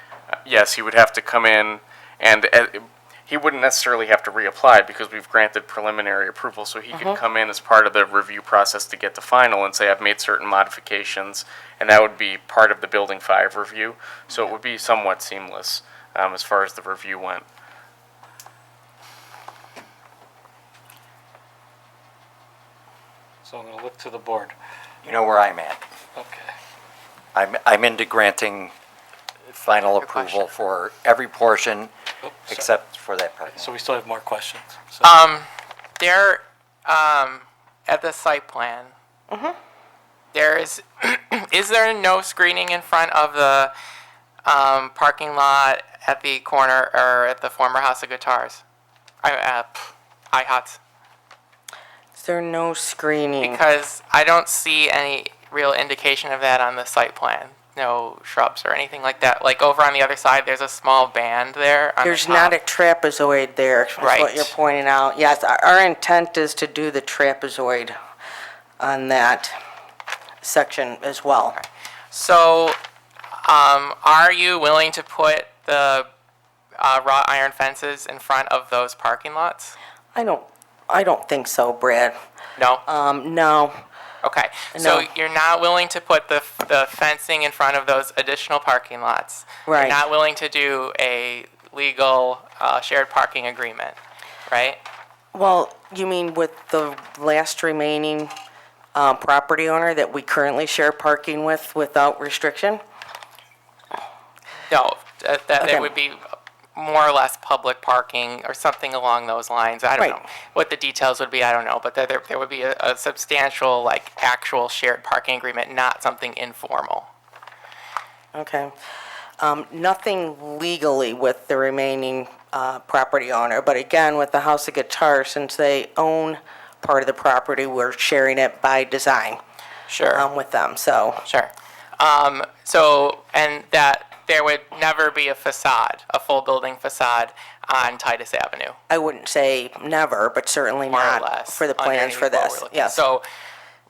uh, yes, he would have to come in and, uh, he wouldn't necessarily have to reapply because we've granted preliminary approval, so he could come in as part of the review process to get to final and say, I've made certain modifications, and that would be part of the building five review, so it would be somewhat seamless, um, as far as the review went. So I'm going to look to the board. you know where I'm at. Okay. I'm, I'm into granting final approval for every portion except for that parking lot. So we still have more questions. So There, um, at the site plan. Mm-hmm. there is, is there no screening in front of the, um, parking lot at the corner or at the former House of Guitars? I, uh, IHOTS. Is there no screening? Because I don't see any real indication of that on the site plan. No shrubs or anything like that. Like over on the other side, there's a small band there. on the There's not a top. trapezoid there, is what Right. you're pointing out. Yes, our our intent is to do the trapezoid on that section as well. So, um, are you willing to put the uh, wrought iron fences in front of those parking lots? I don't, I don't think so, Brad. No. Um, no, okay. So no. you're not willing to put the f- the fencing in front of those additional parking lots. Right. You're not willing to do a legal uh, shared parking agreement, right? well, you mean with the last remaining, uh, property owner that we currently share parking with without restriction? No, that, that Okay. it would be more or less public parking or something along those lines. I don't Right. know what the details would be. I don't know, but there- there, there would be a, a substantial, like, actual shared parking agreement, not something informal. Okay. Um, Nothing legally with the remaining uh, property owner, but again, with the House of Guitar, since they own part of the property, we're sharing it by design Sure. um, with them, so, Sure. Um, so, and that there would never be a facade, a full building facade on Titus Avenue, I wouldn't say never, but certainly more or not less. for the plans underneath for what we're this. looking- Yes, So,